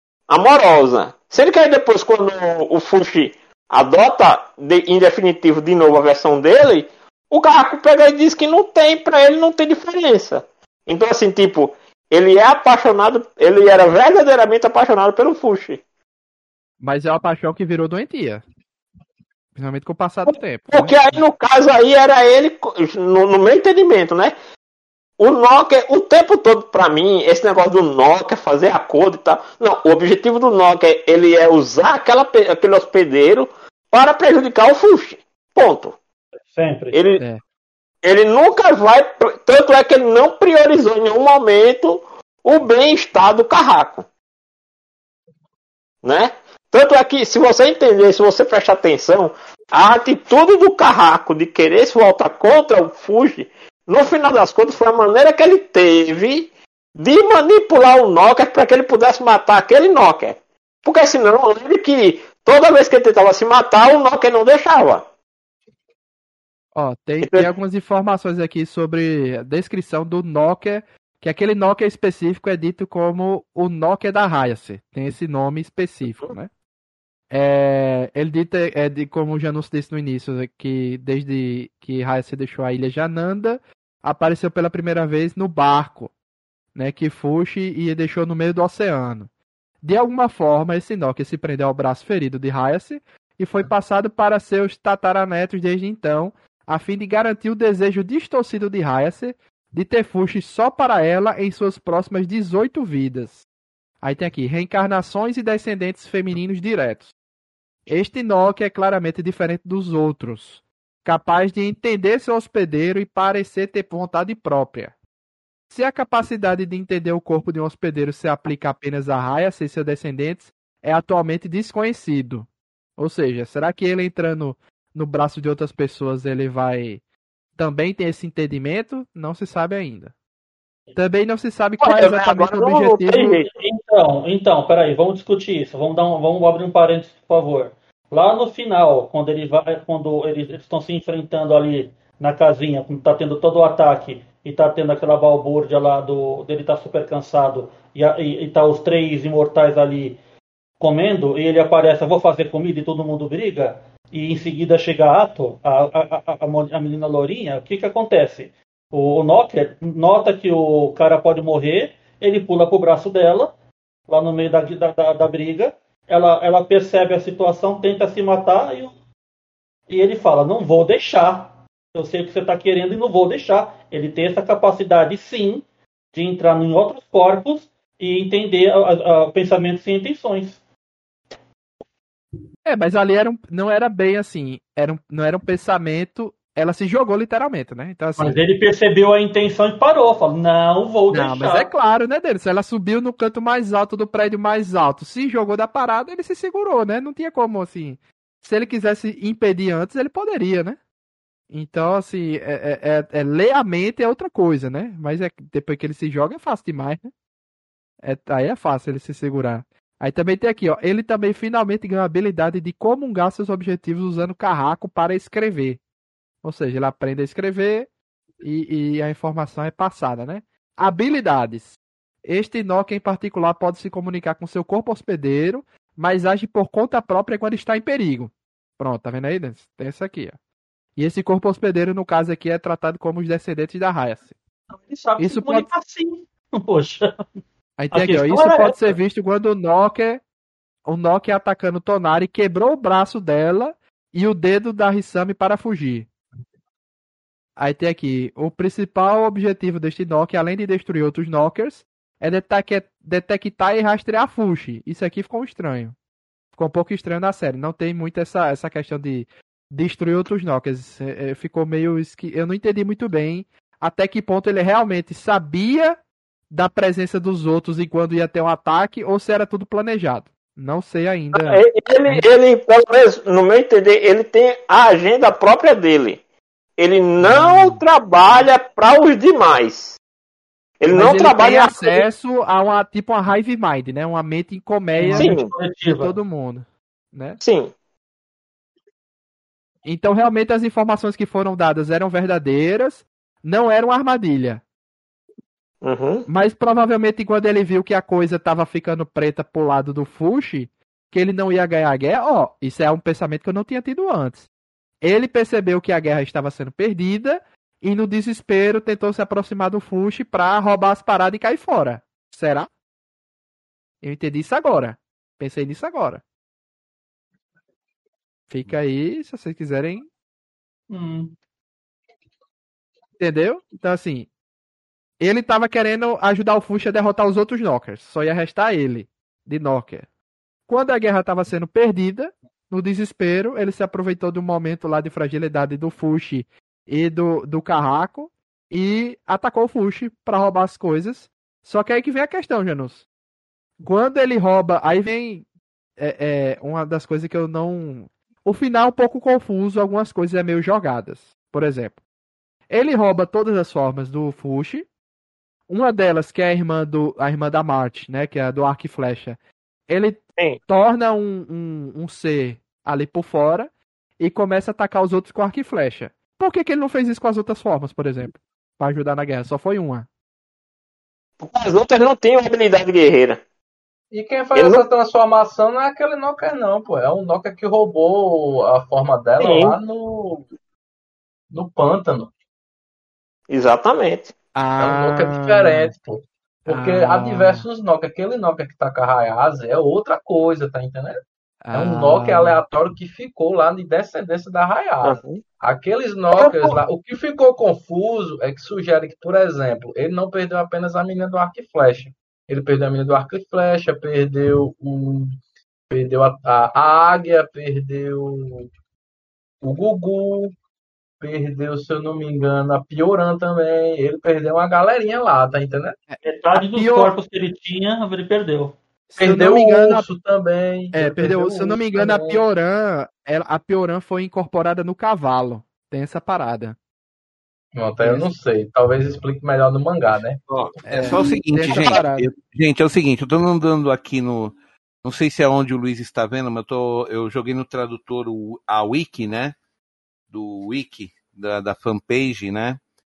amorosa. Sendo que aí depois, quando o Fushi adota de- em definitivo de novo a versão dele, o Carraco pega e diz que não tem, pra ele não tem diferença. Então, assim, tipo, ele é apaixonado, ele era verdadeiramente apaixonado pelo Fushi. Mas é uma paixão que virou doentia. Principalmente com o passar do tempo. né? Porque aí, no caso aí, era ele, no, no meu entendimento, né? O Nokia, o tempo todo, pra mim, esse negócio do Nokia, fazer acordo e tal. Não, o objetivo do Nokia, ele é usar aquela, aquele hospedeiro para prejudicar o Fushi. Ponto. Sempre. Ele, É. ele nunca vai. Tanto é que ele não priorizou em nenhum momento o bem-estar do carraco. Né? Tanto é que, se você entender, se você prestar atenção, a atitude do carraco de querer se voltar contra o Fuji, no final das contas, foi a maneira que ele teve de manipular o Nokia para que ele pudesse matar aquele Nokia. Porque senão, lembre que toda vez que ele tentava se matar, o Nokia não deixava. Ó, tem, tem algumas informações aqui sobre a descrição do Nokia, que aquele Nokia específico é dito como o Nokia da Hayase. Tem esse nome específico, né? É, ele dita, é de, como o Janus disse no início, é que desde que Hayase deixou a ilha Jananda, apareceu pela primeira vez no barco, né, que Fushi e deixou no meio do oceano. De alguma forma, esse Nokia se prendeu ao braço ferido de Hayase e foi passado para seus tataranetos desde então, a fim de garantir o desejo distorcido de Hayase de ter Fushi só para ela em suas próximas 18 vidas. Aí tem aqui, reencarnações e descendentes femininos diretos. Este Nokia é claramente diferente dos outros, capaz de entender seu hospedeiro e parecer ter vontade própria. Se a capacidade de entender o corpo de um hospedeiro se aplica apenas a Hayase e seus descendentes, é atualmente desconhecido. Ou seja, será que ele entrando no braço de outras pessoas ele vai também ter esse entendimento? Não se sabe ainda. Também não se sabe qual é exatamente o objetivo. Então, então, peraí, vamos discutir isso. Vamos dar um, vamos abrir um parênteses, por favor. Lá no final, quando ele vai, quando eles estão se enfrentando ali na casinha, quando tá tendo todo o ataque e tá tendo aquela balbúrdia lá do dele tá super cansado e, e, e tá os três imortais ali comendo e ele aparece, vou fazer comida e todo mundo briga e em seguida chega a Ato, a, a, a, a menina lourinha, o que que acontece? O, o nota que o cara pode morrer, ele pula pro braço dela, lá no meio da, da, da, da briga, ela, ela percebe a situação, tenta se matar e, o- e ele fala, não vou deixar. Eu sei o que você está querendo e não vou deixar. Ele tem essa capacidade, sim, de entrar em outros corpos e entender a- pensamentos e intenções. É, mas ali era um- não era bem assim. Era um- não era um pensamento ela se jogou literalmente, né? Então, assim, Mas ele percebeu a intenção e parou. Falou, não vou não, deixar. mas é claro, né, dele? Se ela subiu no canto mais alto do prédio mais alto, se jogou da parada, ele se segurou, né? Não tinha como, assim. Se ele quisesse impedir antes, ele poderia, né? Então, assim, é, é, é, é- ler a mente é outra coisa, né? Mas é, depois que ele se joga é fácil demais, né? É, aí é fácil ele se segurar. Aí também tem aqui, ó. Ele também finalmente ganhou a habilidade de comungar seus objetivos usando carraco para escrever. Ou seja, ele aprende a escrever e, e a informação é passada, né? Habilidades. Este Nokia em particular pode se comunicar com seu corpo hospedeiro, mas age por conta própria quando está em perigo. Pronto, tá vendo aí, Denis? Tem essa aqui, ó. E esse corpo hospedeiro, no caso aqui, é tratado como os descendentes da Hayase. Ele sabe Isso se comunicar sim. Poxa. Aí tem aqui, ó. Isso pode essa. ser visto quando o Nokia, o Nokia atacando Tonari quebrou o braço dela e o dedo da Hisami para fugir. Aí tem aqui, o principal objetivo deste Nokia, além de destruir outros Knockers, é detec- detectar e rastrear Fushi. Isso aqui ficou estranho. Ficou um pouco estranho na série. Não tem muito essa, essa questão de destruir outros Knockers. É, é, ficou meio. esqui- Eu não entendi muito bem até que ponto ele realmente sabia da presença dos outros e quando ia ter um ataque, ou se era tudo planejado. Não sei ainda. Ele, ele, pelo menos, no meu entender, ele tem a agenda própria dele. Ele não trabalha para os demais. Ele Mas não ele trabalha tem acesso a uma tipo uma hive mind, né? Uma mente em colmeia de todo mundo, né? Sim. Então realmente as informações que foram dadas eram verdadeiras, não eram armadilha. Uhum. Mas provavelmente quando ele viu que a coisa estava ficando preta pro lado do Fushi, que ele não ia ganhar a guerra, ó, isso é um pensamento que eu não tinha tido antes. Ele percebeu que a guerra estava sendo perdida e no desespero tentou se aproximar do Fushi pra roubar as paradas e cair fora. Será? Eu entendi isso agora. Pensei nisso agora. Fica aí, se vocês quiserem Hum. Entendeu? Então, assim, ele tava querendo ajudar o Fush a derrotar os outros Knockers. Só ia restar ele, de Knocker. Quando a guerra tava sendo perdida, no desespero, ele se aproveitou do momento lá de fragilidade do Fush e do, do Carraco e atacou o Fush para roubar as coisas. Só que aí que vem a questão, Janus. Quando ele rouba, aí vem é, é, uma das coisas que eu não. O final é um pouco confuso, algumas coisas é meio jogadas. Por exemplo, ele rouba todas as formas do Fushi. Uma delas, que é a irmã, do, a irmã da Marte, né? Que é a do arco e flecha. Ele Sim. torna um, um, um ser ali por fora e começa a atacar os outros com arco e flecha. Por que, que ele não fez isso com as outras formas, por exemplo? Pra ajudar na guerra. Só foi uma. As outras não têm habilidade guerreira. E quem faz Ele essa transformação não é aquele Nokia, não, pô. É um Nokia que roubou a forma dela Sim. lá no. no pântano. Exatamente. É um Ah, Nokia diferente, pô. Porque Ah. há diversos Nokia. Aquele Nokia que tá com a Hayase é outra coisa, tá entendendo? É um ah, Nokia aleatório que ficou lá de descendência da Hayase. Uhum. Aqueles Nokias lá, o que ficou confuso é que sugere que, por exemplo, ele não perdeu apenas a menina do arco e flecha. Ele perdeu a menina do arco e flecha, perdeu o. Perdeu a, a, a águia, perdeu o Gugu, perdeu, se eu não me engano, a Pioran também. Ele perdeu uma galerinha lá, tá entendendo? Metade dos pior- corpos que ele tinha, ele perdeu. Se eu Perdeu me engano, o a urso também. É, Ele perdeu. o Se eu não me engano, a também. Pioran, ela- a Pioran foi incorporada no cavalo. Tem essa parada. Pronto, aí eu não sei. Talvez explique melhor no mangá, né? É, É, só o seguinte, gente. eu- gente, é o seguinte, eu tô andando aqui no. Não sei se é onde o Luiz está vendo, mas eu, tô, eu joguei no tradutor o, a wiki, né? Do wiki, da, da fanpage, né?